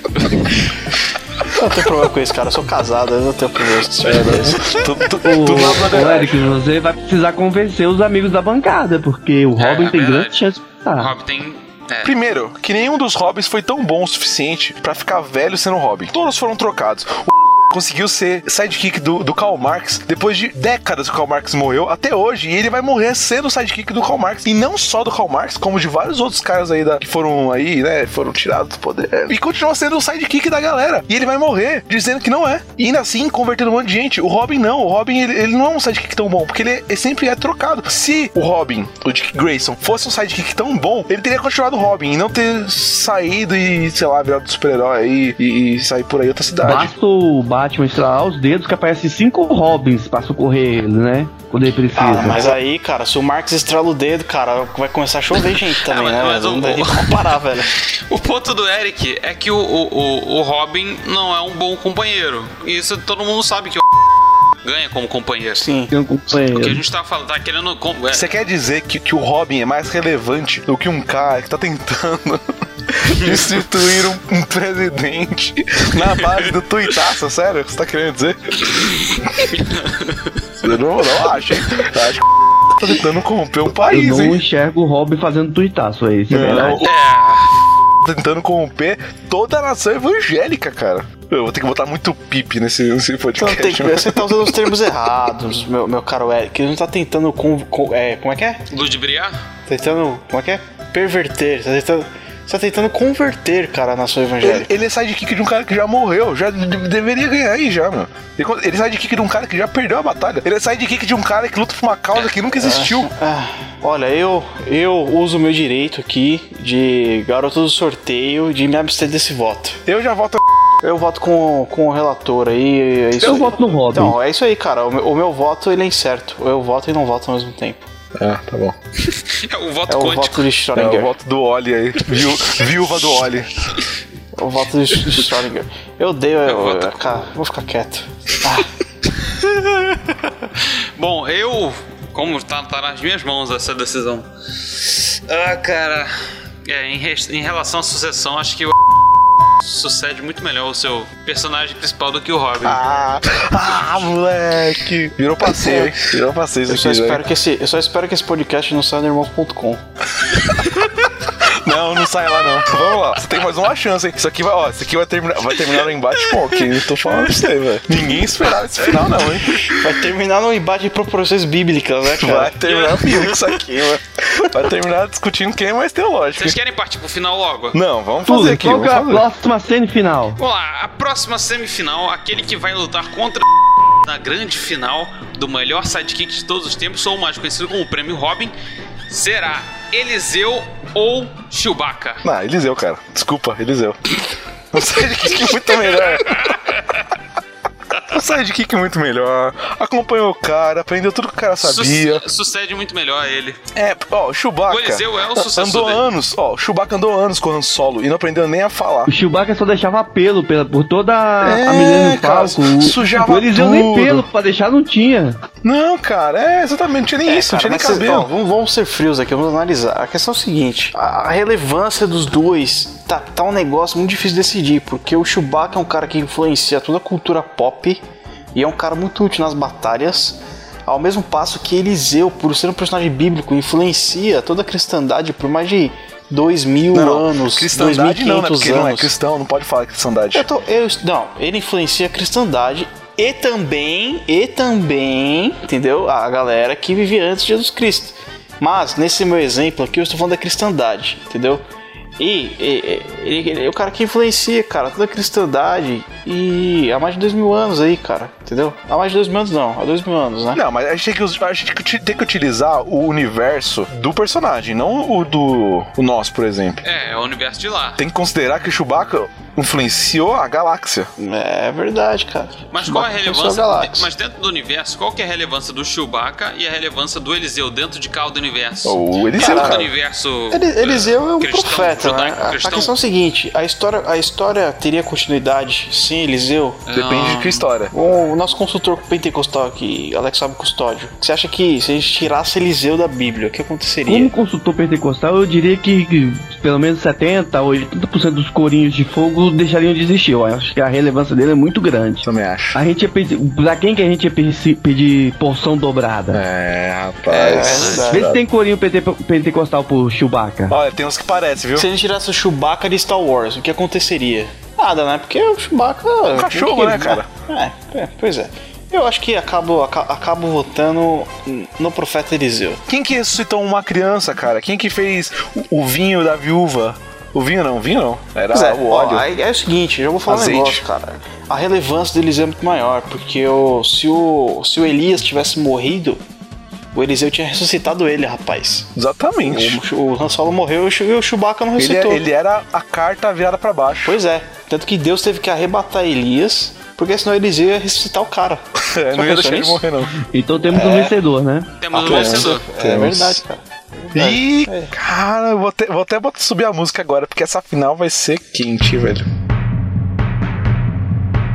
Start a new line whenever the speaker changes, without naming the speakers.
Eu não tenho problema com isso, cara. Eu sou casado, eu não tenho problema com isso.
Tudo, tudo,
Ô,
tudo na
ô,
broderagem.
Eric, você vai precisar convencer os amigos da bancada, porque o Robin
é
tem
verdade.
grande chance de
Ah.
O
passar.
Robin tem. É.
Primeiro, que nenhum dos Robins foi tão bom o suficiente pra ficar velho sendo Robin. Todos foram trocados. O conseguiu ser sidekick do, do Karl Marx depois de décadas que o Karl Marx morreu, até hoje, e ele vai morrer sendo sidekick do Karl Marx. E não só do Karl Marx, como de vários outros caras aí da, que foram aí, né, foram tirados do poder. E continua sendo o sidekick da galera. E ele vai morrer dizendo que não é. E ainda assim, convertendo um monte de gente. O Robin não. O Robin, ele, ele não é um sidekick tão bom, porque ele, é- ele sempre é trocado. Se o Robin, o Dick Grayson, fosse um sidekick tão bom, ele teria continuado Robin e não ter saído e, sei lá, virado super-herói aí e, e sair por aí outra cidade.
Basta o Batman estralar os dedos que aparecem cinco Robins pra socorrer ele, né? Quando ele precisa.
Ah, mas aí, cara, se o Marx estrala o dedo, cara, vai começar a chover gente também,
mas-
né?
mas
velho?
o-
não dá pra comparar, velho.
O ponto do Eric é que o, o, o, o Robin não é um bom companheiro. E Isso todo mundo sabe que o ganha como companheiro.
Sim.
Tem um
Porque a
companheiro.
gente tá falando, tá querendo. com- é,
Você quer dizer que, que o Robin é mais relevante do que um cara que tá tentando destituir um, um presidente na base do tuitaça, sério? O que Você tá querendo dizer? Eu não, não acho, hein? Eu acho que tá tentando corromper um
Eu
país,
não
hein?
enxergo o Robin fazendo tuitaço aí, isso é
Não,
verdade.
o-
É.
tentando corromper toda a nação evangélica, cara. Eu vou ter que botar muito pipe nesse, nesse
Não, tem,
podcast. né?
você tá usando os termos errados, meu, meu caro Eric. Ele não tá tentando. Com, com- é, como é que é?
Ludibriar?
Tentando. Como é que é? Perverter. Tá tentando, você tá tentando converter, cara, na sua
Ele,
evangélica.
ele é sidekick de um cara que já morreu, já de- deveria ganhar aí já, mano. Ele, ele é sidekick de um cara que já perdeu a batalha. Ele é sidekick de um cara que luta por uma causa que nunca existiu.
Ah, olha, eu, eu uso o meu direito aqui de garoto do sorteio de me abster desse voto.
Eu já voto.
Eu voto com, com o relator aí. É isso
Eu
aí.
voto no Robin.
Então, é isso aí, cara. O meu, o meu voto ele é incerto. Eu voto e não voto ao mesmo tempo.
Ah, tá bom.
É o
É
voto
o
quântico.
voto de
É
Schrödinger.
o voto do Oli aí. Viu- viúva do Oli.
É O voto de Schrödinger. Eu odeio. Eu,
voto
eu- cara, vou ficar quieto.
Bom, eu. Como tá, tá nas minhas mãos essa decisão? Ah, cara. É, em, res- em relação à sucessão, acho que o. Sucede muito melhor o seu personagem principal do que o Robin.
Ah, ah, moleque. Virou passeio, hein? Virou passeio isso aqui,
Eu só,
velho.
espero que esse, eu só espero que esse podcast não saia no irmãos.com.
Não, não sai lá não. Vamos lá. Você tem mais uma chance, hein? Isso aqui vai, ó, isso aqui vai terminar, vai terminar no embate com alguém. Eu tô falando pra você, velho. Ninguém esperava esse final não, hein?
Vai terminar num embate de proporções bíblicas, né, cara?
Vai terminar pior que isso aqui, mano. Vai terminar discutindo quem é mais teológico.
Vocês querem partir pro final logo?
Não, vamos
Tudo,
fazer aqui.
qual que é a
Vamos fazer.
próxima semifinal?
Vamos lá, a próxima semifinal, aquele que vai lutar contra na grande final do melhor sidekick de todos os tempos, ou mais conhecido como o Prêmio Robin, será Eliseu ou Chewbacca?
Ah, Eliseu, cara. Desculpa, Eliseu. Um sidekick muito melhor. Um sidekick muito melhor. Acompanhou o cara, aprendeu tudo que o cara sabia.
Su- sucede muito melhor a ele.
É, ó, o Chewbacca.
O Eliseu é o sucessor
Andou
dele.
anos, ó, o Chewbacca andou anos com o Han Solo e não aprendeu nem a falar.
O Chewbacca só deixava pelo pela, por toda a-
É,
a menina do
cara,
palco. O-
sujava
o Eliseu nem
tudo.
pelo pra deixar não tinha.
Não, cara, é, exatamente, não tinha nem isso,
Cara,
não
mas
tinha nem
vocês-
cabelo.
ó, vamos, vamos ser frios aqui, vamos analisar. A questão é o seguinte: a, a relevância dos dois tá, tá um negócio muito difícil de decidir, porque o Chewbacca é um cara que influencia toda a cultura pop e é um cara muito útil nas batalhas. Ao mesmo passo que Eliseu, por ser um personagem bíblico, influencia toda a cristandade por mais de dois mil um anos, dois
cristandade
mil
não, né?
anos.
Porque ele não é cristão, não pode falar cristandade.
Eu tô- eu- não, ele influencia a cristandade e também, e também, entendeu? A galera que vivia antes de Jesus Cristo. Mas, nesse meu exemplo aqui, eu estou falando da cristandade, entendeu? E, e- e- ele- ele é o cara que influencia, cara, toda a cristandade e há mais de dois mil anos aí, cara, entendeu? Há mais de dois mil anos não, há dois mil anos, né?
Não, mas a gente, tem que, us- a gente tem que- tem que utilizar o universo do personagem, não o do o nosso, por exemplo.
É, é o universo de lá.
Tem que considerar que o Chewbacca influenciou a galáxia.
É verdade, cara.
Mas qual é a
Chewbacca
relevância?
influenciou a galáxia.
Mas dentro do universo, qual que é a relevância do Chewbacca e a relevância do Eliseu dentro de cada universo?
O Eliseu,
Dentro do
cara.
universo. eh,
Ele- Eliseu é um
cristão,
profeta, né? A- A
judaico-cristão?
questão é o seguinte: a história, a história teria continuidade sem Eliseu?
Depende de que história.
O o nosso consultor pentecostal aqui, Alex Fábio Custódio, você acha que se a gente tirasse Eliseu da Bíblia, o que
Como
aconteceria?
consultor pentecostal, eu diria que, que pelo menos 70 ou 80% dos corinhos de fogo deixariam de existir. Eu acho que a relevância dele é muito grande.
Também acho.
A gente ia pedir, pra quem que a gente ia pe- pedir porção dobrada?
É,
É,
rapaz.
verdade.
Vê se tem corinho pente- pentecostal pro Chewbacca.
Olha, tem uns que parecem, viu?
Se a gente tirasse o Chewbacca de Star Wars, o que aconteceria? Nada, né? Porque o Chewbacca. É um
cachorro, né, cara?
É, é, pois é. Eu acho que acabo, aca- acabo votando no profeta Eliseu.
Quem que ressuscitou uma criança, cara? Quem que fez o, o vinho da viúva? O vinho não, o vinho não. Era
Pois é,
o
ó,
óleo.
aí- é o seguinte, eu já vou falar
Azeite.
um negócio, cara. A relevância do Eliseu é muito maior, porque o, se, o, se o Elias tivesse morrido, o Eliseu tinha ressuscitado ele, rapaz.
Exatamente.
O, o Han Solo morreu e o Chu- e o Chewbacca não
Ele, é,
ressuscitou.
ele era a carta virada pra baixo.
Pois é, tanto que Deus teve que arrebatar Elias, porque senão Eliseu ia ressuscitar o cara.
É,
Já
não ia
pensou
deixar ele
nisso?
morrer, não.
Então temos um vencedor, né?
Temos o
Ah, é.
vencedor.
É verdade, cara.
Ih, cara, eu vou até, vou até botar, subir a música agora, porque essa final vai ser quente, velho.